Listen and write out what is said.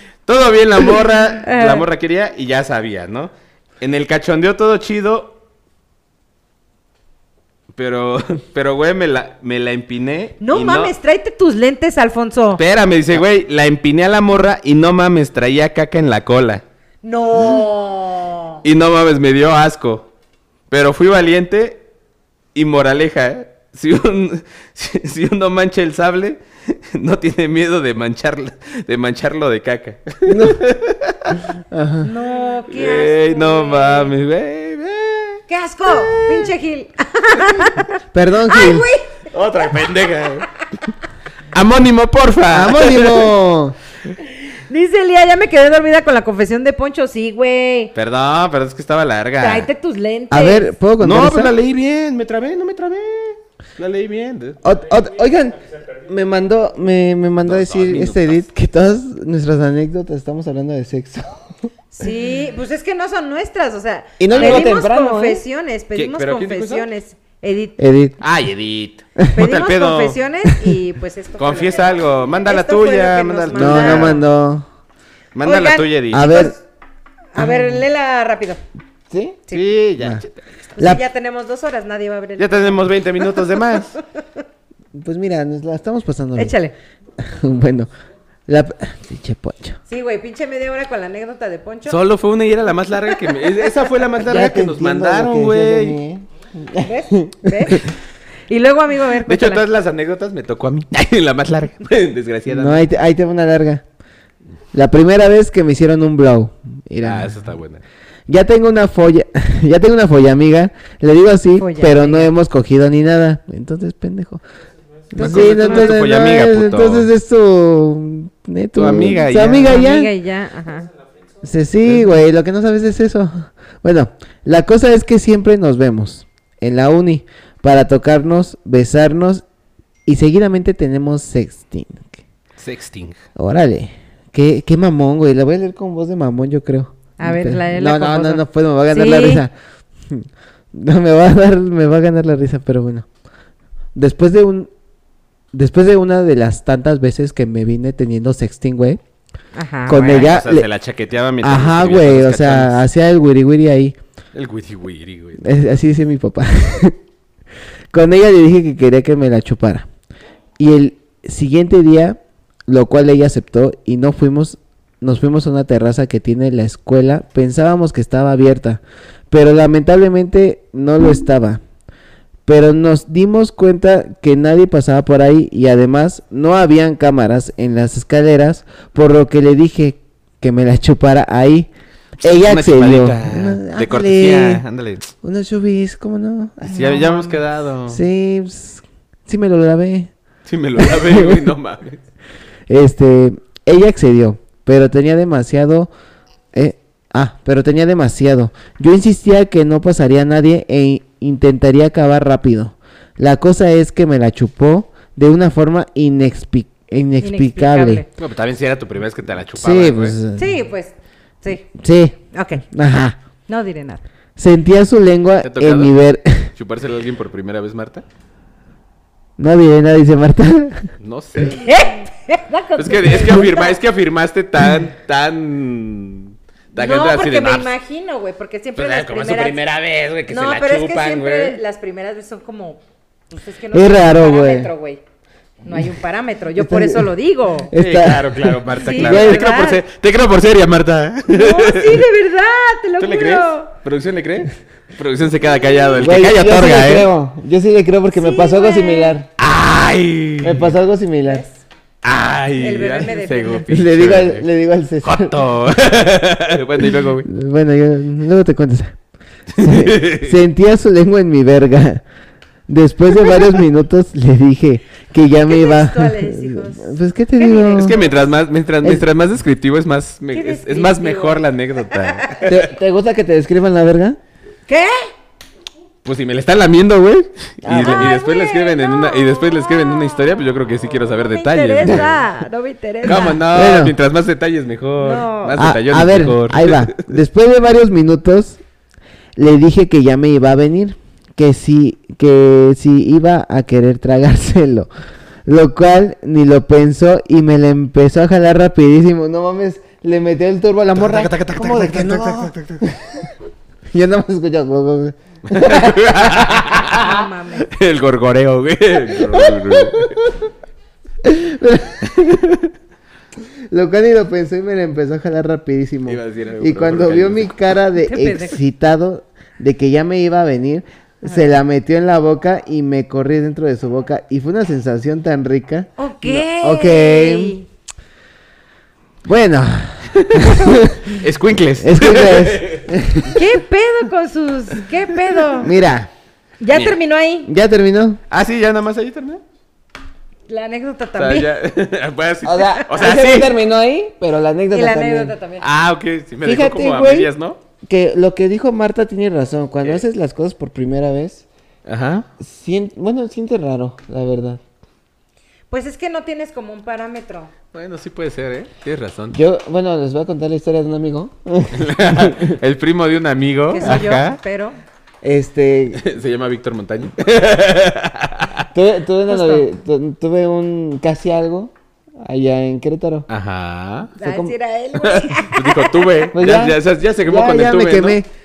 todo bien la morra, la morra quería y ya sabía, ¿no? En el cachondeo todo chido. Pero, pero güey, me la, me la empiné. No y mames, tráete tus lentes, Alfonso. Espera, me dice, güey, la empiné a la morra y no mames, traía caca en la cola. No. Y no mames, me dio asco. Pero fui valiente y moraleja, ¿eh? Si, un- si, si uno mancha el sable, no tiene miedo de, mancharlo de mancharlo de caca. No, qué Güey, asco. no güey. mames, güey, güey. ¡Qué asco! ¡Pinche Gil! Perdón, Gil. ¡Ay, güey! Otra pendeja. güey. Amónimo, Ah. porfa. ¡Amónimo! Dice Elía, ya me quedé dormida con la confesión de Poncho. Sí, güey. Perdón, pero es que estaba larga. Tráete tus lentes. Ah. A ver, ¿puedo contar No, esta? pero la leí bien, me trabé, no me trabé. La leí bien. Ot- ot- oigan, me mandó, me, me mandó a decir este edit que todas nuestras anécdotas estamos hablando de sexo. Sí, pues es que no son nuestras, o sea. Y no llegó pedimos temprano, ¿eh? confesiones, pedimos ¿Pero quién dijo eso? confesiones. Edith, Edit. Ay, Edith. Ponte pedimos al pedo. confesiones y pues esto. fue lo Confiesa que- algo. Manda la Esto fue lo tuya. que Manda, nos No, no Mandaron. mandó. manda la Oigan, tuya, Edith. A ver. A ver, léela rápido. ¿Sí? Sí, ya. Ah. Pues La- sí, ya tenemos dos horas, nadie va a abrir. Ya tenemos 20 minutos de más. Pues mira, nos la estamos pasando. bien. Échale. bueno, la. Pinche poncho. Sí, güey, pinche media hora con la anécdota de Poncho. Solo fue una y era la más larga que me- Esa fue la más larga Ya que te nos entiendo lo que mandaron, decías de mí, güey. ¿eh? ¿Ves? ¿Ves? Y luego, amigo, a ver. De hecho, cuéntala. todas las anécdotas me tocó a mí. la más larga. Desgraciada. No, ahí te, ahí te va una larga. La primera vez que me hicieron un blow. Mira. Ah, esa está buena. Ya tengo una folla, ya tengo una folla amiga, le digo así, Folla pero no amiga. hemos cogido ni nada. Entonces, pendejo. Entonces, tú no eres tu folla amiga, es- puto. entonces es tu, eh, Tu amiga su ya. amiga Tu ya. amiga y ya, ajá. Sí, sí, güey, lo que no sabes es eso. Bueno, la cosa es que siempre nos vemos en la uni para tocarnos, besarnos y seguidamente tenemos sexting. Sexting. Órale, qué, qué mamón, güey. La voy a leer con voz de mamón, yo creo. A ver, Pero- la- la No, con no, voz no, de- no puedo, me va a ganar la Sí. risa. No, me va a dar, me va a ganar la risa, pero bueno. Después de un. Después de una de las tantas veces que me vine teniendo sexting, güey. Ajá. con bueno. ella. o sea, le- se la chaqueteaba mientras Ajá, escribía güey, todos o los sea, cachones. hacía el wiri wiri ahí. El witty witty, güey. Es- Así dice mi papá. Con ella le dije que quería que me la chupara. Y el siguiente día, lo cual ella aceptó y no fuimos, nos fuimos a una terraza que tiene la escuela. Pensábamos que estaba abierta, pero lamentablemente no lo estaba. Pero nos dimos cuenta que nadie pasaba por ahí y además no habían cámaras en las escaleras, por lo que le dije que me la chupara ahí. Ella Pues, Una accedió. chupadita Una- ándale. De cortesía, ándale. Unas chubis, ¿cómo no? Sí, ya, ya hemos quedado. Sí. Ah, Sí, pues, sí me lo grabé. me lo grabé, güey, no mames. Este, ella accedió, pero tenía demasiado... eh, ah, pero tenía demasiado. Yo insistía que no pasaría nadie e intentaría acabar rápido. La cosa es que me la chupó de una forma inexpi- inexplicable. Inexplicable. No, pero también si era tu primera vez que te la chupaba, Sí, pues... Sí, pues. Sí. Sí, Ok. ajá. No diré nada. Sentía su lengua ¿Te ha tocado? en mi ver... ¿Chupársela a alguien por primera vez, Marta? No diré nada, dice Marta. No sé. es, que, es, que afirma- es que afirmaste tan, tan... tan no, así porque de, me "Ah, imagino, güey, porque siempre pues, las como es primeras... su primera vez, güey, que no, se la pero es que chupan, siempre güey. las primeras veces son como... pues, es que Es tiene un raro, güey. parámetro, güey. No hay un parámetro, yo por eso lo digo. Sí, Está- claro, claro, Marta, Sí, claro. güey, Te creo, por ¿verdad? ser- te creo por seria, Marta. No, sí, de verdad, te lo ¿Tú juro. le crees? ¿Producción le cree? Producción se queda callado. El Güey, que calla yo sí otorga, le ¿eh? creo, yo sí le creo porque me Sí, pasó algo güey. similar. ¡Ay! Me pasó algo similar. ¡Ay! El bebé me ay, define. sego, pinche Le digo, bebé. al, le digo al César. ¡Joto! bueno, y luego, güey. Bueno, yo- luego te cuento. Se- Sentía su lengua en mi verga. Después de varios minutos le dije que ya me iba. textuales, hijos. Pues qué te ¿Qué digo. nivel? Es que mientras más, mientras, Es- mientras más descriptivo es más, me- Qué es, es más descriptivo. mejor la anécdota. ¿Te, te gusta que te describan la verga? ¿Qué? Pues si me la están lamiendo, güey. Y, Ah, le- y Ay, después le güey, escriben en no, una, y después le escriben en una no. historia, pues yo creo que sí quiero saber No me detalles. güey. interesa, no me interesa. ¿Cómo no? Bueno. Mientras más detalles mejor. No. Más Ah, detallones a ver, mejor. ahí va. Después de varios minutos le dije que ya me iba a venir, que si que si iba a querer tragárselo. Lo cual ni lo pensó y me la empezó a jalar rapidísimo. No mames, le metió el turbo a la morra. ¿Cómo de que no? Yo no me escucho. "Gu, gu, gu". No mames. El gorgoreo, güey. Lo cual ni lo pensó y me la empezó a jalar rapidísimo. Iba a decir algo, Y pero cuando porque vio no mi sé. cara de Qué pendejo. excitado de que ya me iba a venir, se la metió en la boca y me corrí dentro de su boca. Y fue una sensación tan rica. Ok. No, ok. Bueno, Escuincles. es que pues, ¿Qué pedo con sus...? ¿Qué pedo? mira, Ya Mira. terminó ahí. ya terminó. Ah, sí, ya nada más ahí terminó. La anécdota O sea, también. ya. Pues, sí. O sea, O sea, ese no sí. terminó ahí, pero la anécdota Y la también. anécdota también. Ah, ok. Sí, me dejó Fíjate, como a güey, medias, ¿no? que lo que dijo Marta tiene razón. Cuando ¿Qué? haces las cosas por primera vez, Ajá. sien- bueno, siente raro, la verdad. Pues es que no tienes como un parámetro. Bueno, sí puede ser, ¿eh? Tienes razón. Yo, bueno, les voy a contar la historia de un amigo. El primo de un amigo. Que soy yo, Ajá. pero... Este, Se llama Víctor Montaño. tuve, tuve una Justo. novia- tu- tuve un casi algo allá en Querétaro. Ajá. Ah, sí como- era él, güey. Pues dijo, tuve. Pues ya, ya, ya, se quemó ya- con ya el tuve, me ¿no? quemé.